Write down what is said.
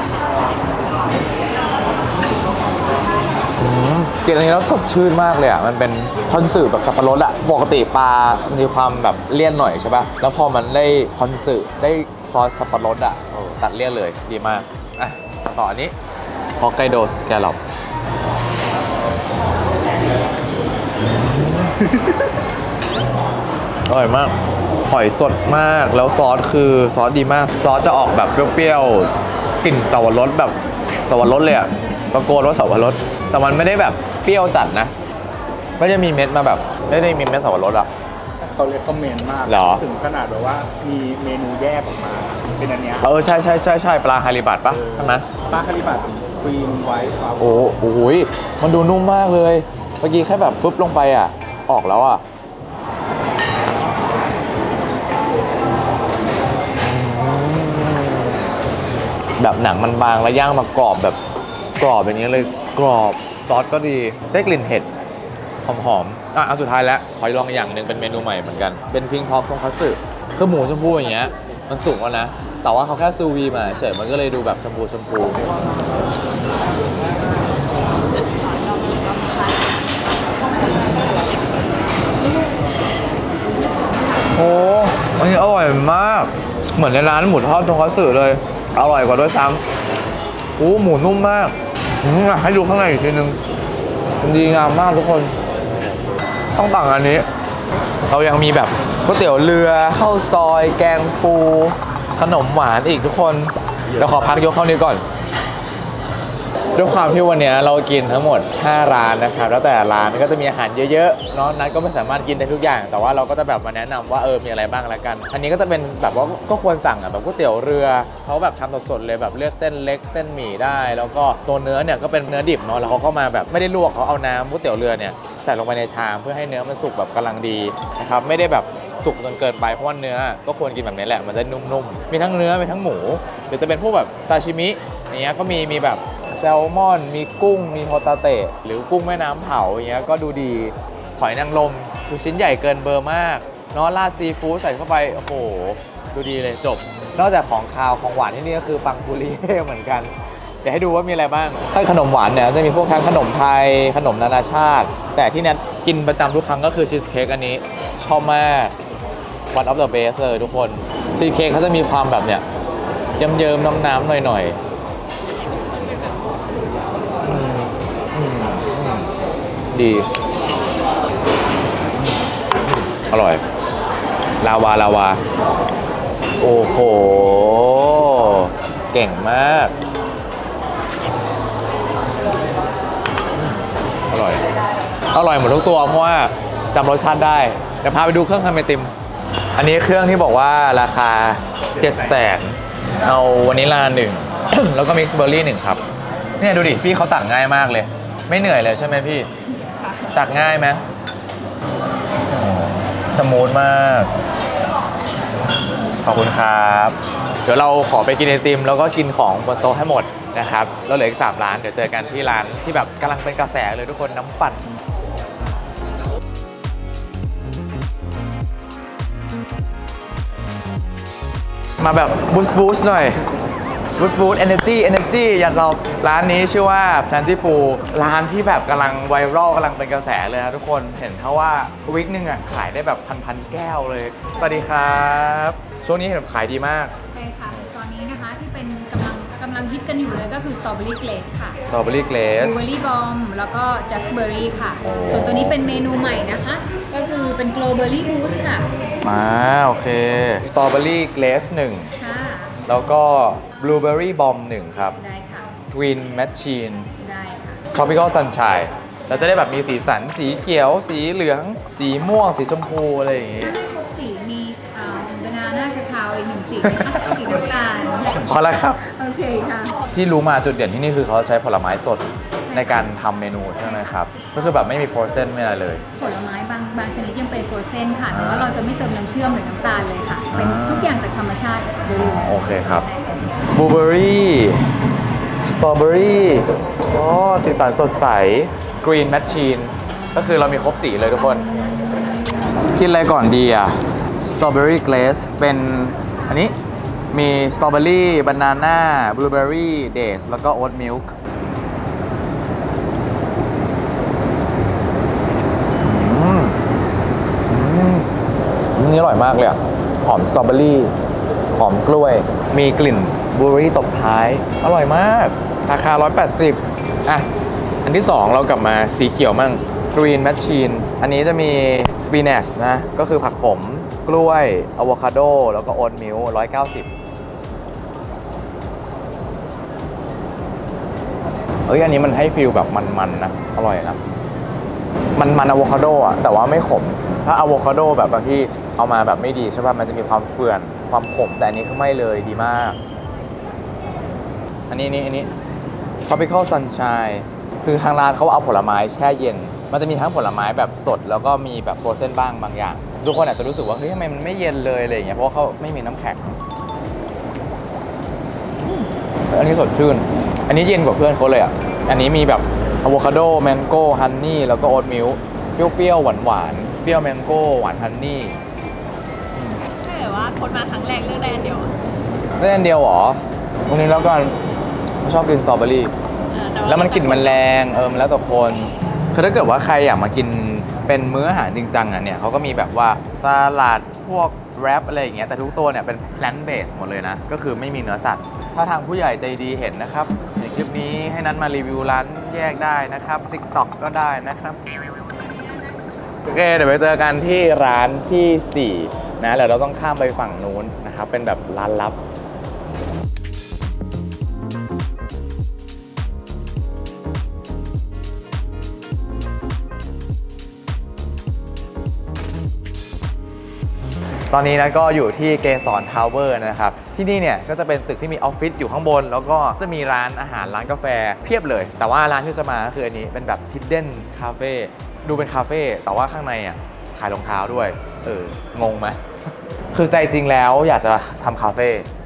กินอันนี้แล้วสดชื่นมากเลยอะ มันเป็นคอนสึแบบสับปะรดอะ ปกติปลามันมีความแบบเลี่ยนหน่อยใช่ป่ะ แล้วพอมันได้คอนสึได้ซอสสับปะรดอะตัดเลี่ยนเลยดีมาก อะมาต่ออันนี้ฮอกไกโดสแกลลอปอร่อยมาก หอยสดมาก แล้วซอสคือซอสดีมาก ซอสจะออกแบบเปรี้ยวๆ กลิ่นสวรสแบบสวรสเลยอะ ตะโกนว่าสวรสแต่มันไม่ได้แบบเปรี้ยวจัดนะ ไม่ได้มีเม็ดมาแบบ ไม่ได้มีเม็ดสวรสอะเขาเลยคอมเมนต์มาก เหรอ ถึงขนาดแบบว่ามีเมนูแยกออกมา เป็นอันเนี้ยเออ ใช่ใช่ใช่ใช่ปลาฮาริบัตปะใช่ไหมปลาคาริบัตครีมไวท์ฟลาวโอ้โหยมันดูนุ่มมากเลย เมื่อกี้แค่แบบปุ๊บลงไปอะ ออกแล้วอะแบบหนังมันบางแล้วย่างมากรอบแบบ กรอบอย่างนี้ยเลยกรอบซอสก็ดีได้กลิ่นเห็ดหอมๆอะเอาสุดท้ายแล้วขอลองอย่างหนึ่งเป็นเมนูใหม่เหมือนกัน เป็นพิงพอกทงคัตสึคือหมูชมพูอย่างเงี้ยมันสุกแล้วนะ แต่ว่าเขาแค่ซูวีมาเฉยมันก็เลยดูแบบชมพูชมพูโอ้อันนี้อร่อยมาก เหมือนในร้านหมูทอดทงคัตสึเลย อร่อยกว่าด้วยซ้ำโอ้หมูนุ่มมาก อืมให้ดูข้างในอีกทีนึงดีงามมากทุกคน ต้องต่างอันนี้ เรายังมีแบบก๋วยเตี๋ยวเรือข้าวซอย แกงปู ขนมหวานอีกทุกคนเดี๋ยวขอพักยกเข้านี้ก่อน ด้วยความที่วันนี้เรากินทั้งหมด 5 ร้านนะครับ แล้วแต่ร้านก็จะมีอาหารเยอะๆเนาะนัทก็ไม่สามารถกินได้ทุกอย่าง แต่ว่าเราก็จะแบบมาแนะนำว่าเออมีอะไรบ้างละกัน อันนี้ก็จะเป็นแบบว่าก็ควรสั่งอะแบบก๋วยเตี๋ยวเรือเขาแบบทำสดๆเลยแบบเลือกเส้นเล็กเส้นหมี่ได้ แล้วก็ตัวเนื้อเนี่ยก็เป็นเนื้อดิบเนาะแล้วเขาก็มาแบบไม่ได้ลวกเขาเอาน้ำก๋วยเตี๋ยวเรือเนี่ยใส่ลงไปในชามเพื่อให้เนื้อมันสุกแบบกำลังดีนะครับไม่ได้แบบสุกจนเกินไปเพราะว่าเนื้อก็ควรกินแบบนี้แหละมันจะนุ่มๆ มีทั้งเนื้อมีทั้งหมูหรือจะเป็นพวกแบบซาชิมิอย่างเงี้ยก็มีมีแบบ แซลมอน มีกุ้ง มีโฮตาเตะ หรือกุ้งแม่น้ำเผาอย่างเงี้ยก็ดูดี หอยนางรมดูชิ้นใหญ่เกินเบอร์มากเนาะราดซีฟู้ดใส่เข้าไป โอ้โห ดูดีเลยจบ นอกจากของคาวของหวานที่นี่ก็คือปังปุรีเหมือนกัน เดี๋ยวให้ดูว่ามีอะไรบ้างถ้าขนมหวานเนี่ยจะมีพวกทั้งขนมไทย ขนมนานาชาติ แต่ที่แนทกินประจำทุกครั้งก็คือชีสเค้กอันนี้ชอบมาก one of the best เลยทุกคนชีสเค้กเขาจะมีความแบบเนี่ยเยิ้มๆน้ำๆหน่อยๆ ดี อร่อย ลาวา ลาวา โอ้โห เก่งมาก อร่อย อร่อยหมดทุกตัวเพราะว่าจำรสชาติได้ เดี๋ยวพาไปดูเครื่องทำไอติม อันนี้เครื่องที่บอกว่าราคา 7 0 0 0 0นเอาวานิลาหนึ่ง แล้วก็มิกซ์เบอร์รี่หนึ่งครับ เนี่ยดูดิ พี่เขาตักง่ายมากเลย ไม่เหนื่อยเลยใช่ไหมพี่ ตักง่ายไหมสมูทมาก ขอบคุณครับ เดี๋ยวเราขอไปกินไอติม แล้วก็กินของบนโต๊ะให้หมดนะครับแล้วเหลืออีกสามร้านเดี๋ยวเจอกันที่ร้านที่แบบกำลังเป็นกระแสเลยทุกคนน้ำปั่นมาแบบบูสต์บูสต์หน่อย บูสต์บูสต์ energy energy อย่างเราร้านนี้ชื่อว่า Plentiful ร้านที่แบบกำลังไวรัลกำลังเป็นกระแสเลยนะทุกคนเห็นเขาว่าวิกหนึ่งอะขายได้แบบพันๆแก้วเลย สวัสดีครับ ช่วงนี้เห็นขายดีมาก ใช่ค่ะ ตอนนี้นะคะที่เป็นกำลังกำลังฮิตกันอยู่เลยก็คือสตรอเบอรี่เกลสค่ะ สตรอเบอรี่เกลบสลูเบอรี่บอม แล้วก็จัสเบอรี่ค่ะ โอ้ ส่วนตัวนี้เป็นเมนูใหม่นะคะ ก็คือเป็นโกลเบอรี่บูสค่ะอ่าโอเค สตรอเบอรี่เกลสหนึ่งค่ะ แล้วก็บลูเบอรี่บอมหนึ่งครับ ได้ค่ะ Twin Machine ได้ค่ะ Tropical Sunshine เราจะได้แบบมีสีสัน สีเขียว สีเหลือง สีม่วง สีชมพู อะไรอย่างงี้ถ้าได้ครบสีมีอีกหนึ่งสีนะคะสีน้ำตาลพอแล้วครับ โอเคค่ะ ที่รู้มาจุดเด่นที่นี่คือเขาใช้ผลไม้สด ในการทำเมนูใช่ไหมครับ ก็คือแบบไม่มีโฟรเซนไม่อะไรเลย ผลไม้บางบางชนิดยังเป็นโฟรเซนค่ะ แต่ว่าเราจะไม่เติมน้ำเชื่อมหรือน้ำตาลเลยค่ะ เป็นอ่าทุกอย่างจากธรรมชาติเลยโอเคครับบลูเบอรี่ สตรอเบอรี่ อ๋อ สีสันสดใส กรีนแมชชีน ก็คือเรามีครบสีเลยทุกคน กินอะไรก่อนดีอะ สตรอเบอรี่เกลสเป็นอันนี้มีสตรอเบอรี่บานาน่าบลูเบอรี่เดสแล้วก็โอ๊ตมิลค์อืมอืมอั นี่อร่อยมากเลยอะหอมสตรอเบอรี่ หอมกล้วย มีกลิ่นบลูเบอรี่ตบท้าย อร่อยมาก ราคา 180 อะ อันที่ 2 เรากลับมาสีเขียวมั่ง Green Machine อันนี้จะมีสปินัชนะ ก็คือผักขม กล้วยอะโวคาโด แล้วก็โอ๊ตมิล190เอ้ย อันนี้มันให้ฟิลแบบมันๆนะ อร่อยนะ มันมันอะโวคาโดอะ แต่ว่าไม่ขม ถ้าอะโวคาโดแบบบางที่เอามาแบบไม่ดีใช่ป่ะมันจะมีความเฟื่อนความขมแต่อันนี้คือไม่เลยดีมาก อันนี้นนี้อันนี้ tropical sunshine คือทางร้านเขาเอาผลไม้แช่เย็น มันจะมีทั้งผลไม้แบบสด แล้วก็มีแบบโฟรเซนบ้างบางอย่าง ทุกคนอาจจะรู้สึกว่าเฮ้ยทำไมมันไม่เย็นเลยอะไรอย่างเงี้ยเพราะว่าเขาไม่มีน้ำแข็งอันนี้สดชื่น อันนี้เย็นกว่าเพื่อนเขาเลยอะ อันนี้มีแบบอะโวคาโดแมงโก้ฮันนี่แล้วก็โอ๊ตมิลค์เปรี้ยวๆหวานๆ เปรี้ยวแมงโก้หวานฮันนี่ใช่แต่ว่าคนมาครั้งแรกเลือกได้อันเดียวอะได้อันเดียวเหรอตรงนี้แล้วกันชอบกินสตรอเบอรี่ เออต่าแล้วมันกลิ่นมันแรงเออมันแล้วแต่คนคือถ้าเกิดว่าใครอยากมากินเป็นมื้ออาหารจริงจังอะเนี่ยเขาก็มีแบบว่าสลัดพวกแรปอะไรอย่างเงี้ยแต่ทุกตัวเนี่ยเป็น plant based หมดเลยนะ ก็คือไม่มีเนื้อสัตว์ ถ้าทางผู้ใหญ่ใจดีเห็นนะครับในคลิปนี้ให้นั้นมารีวิวร้านแยกได้นะครับ TikTok ก็ได้นะครับ โอเคเดี๋ยวไปเจอกันที่ร้านทีสี่4นะเดี๋ยวเราต้องข้ามไปฝั่งนู้นนะครับเป็นแบบร้านลับตอนนี้นะก็อยู่ที่เกสรทาวเวอร์นะครับ ที่นี่เนี่ยก็จะเป็นตึกที่มีออฟฟิศอยู่ข้างบน แล้วก็จะมีร้านอาหารร้านกาแฟเพียบเลย แต่ว่าร้านที่จะมาก็คืออันนี้เป็นแบบ hidden cafe ดูเป็นคาเฟ่แต่ว่าข้างในอะขายรองเท้าด้วย เอองงไหม คือใจจริงแล้วอยากจะทำคาเฟ่